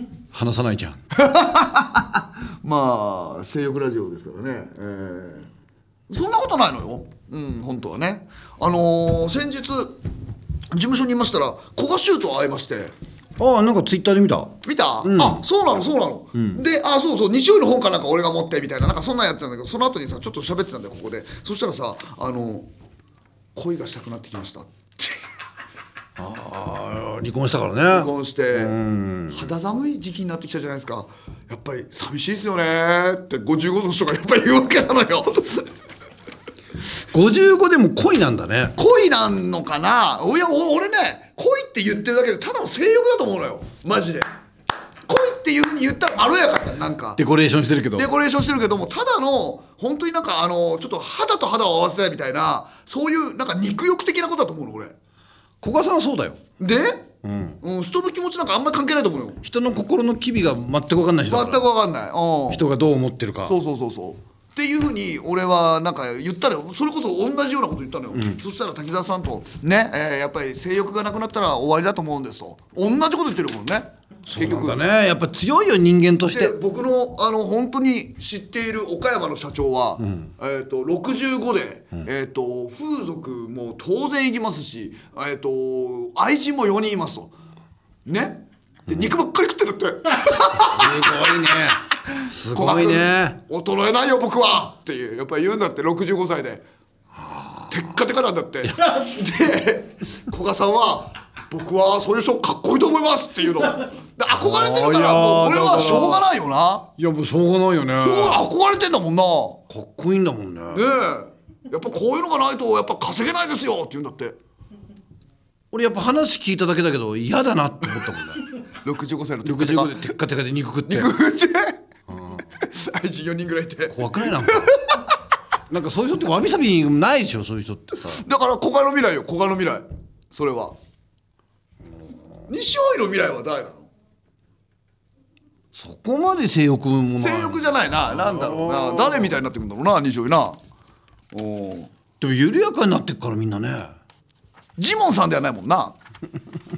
話さないじゃん。まあ性欲ラジオですからね、えーそんなことないのようん本当はねあのー先日事務所にいましたら古賀修と会いましてああなんかツイッターで見た。見た、あそうなのそうなの、であそうそう日曜日の本かなんか俺が持ってみたいななんかそんなんやってたんだけどその後にさちょっと喋ってたんだよここでそしたらさあの恋がしたくなってきましたああ離婚したから結ね。婚して肌寒い時期になってきたじゃないですかやっぱり寂しいですよねって55の人がやっぱり言うわけなのよ55でも恋なんだね。恋なんのかないやお俺ね恋って言ってるだけでただの性欲だと思うのよマジで恋っていうふうに言ったらまろやかじゃんなんかデコレーションしてるけど。デコレーションしてるけどもただの本当になんかあのちょっと肌と肌を合わせたいみたいなそういうなんか肉欲的なことだと思うの俺古賀さんはそうだよ。で、うん人の気持ちなんかあんまり関係ないと思うよ人の心の機微が全く分かんない人全だくから。分かんない、うん、人がどう思ってるか。そうそうそうそうっていうふうに俺はなんか言ったのよそれこそ同じようなこと言ったのよ、そしたら滝沢さんとね、えーやっぱり性欲がなくなったら終わりだと思うんですと同じこと言ってるもんね結そう局なんだね。やっぱ強いよ人間としでて。僕のあの本当に知っている岡山の社長は、えー、と65で、えー、と風俗も当然行きますし、えー、と愛人も4人いますとねで肉ばっかり食ってるってすごいね。すごいね。小川君衰えないよ僕はっていうやっぱり言うんだって65歳でテッカテカなんだってで古賀さんは「僕はそういう人かっこいいと思います」っていうので憧れてるかいやらーもう俺はだからしょうがないよないやもうしょうがないよね。そこかは憧れてんだもんなっこいいんだもんね。ねえやっぱこういうのがないとやっぱ稼げないですよって言うんだって俺やっぱ話聞いただけだけど嫌だなって思ったもんね。 65歳のテッカテカ65でテッカテカで肉食って。愛人4人ぐらいいて怖くないなんか なんかそういう人ってわびさびないでしょそういう人ってさだから古賀の未来よ古賀の未来それは西尾井の未来は誰なのそこまで性欲もない性欲じゃないな、なんだろうな、誰みたいになってくんだろうな、西尾な。おーでも緩やかになってっからみんなねジモンさんではないもんな。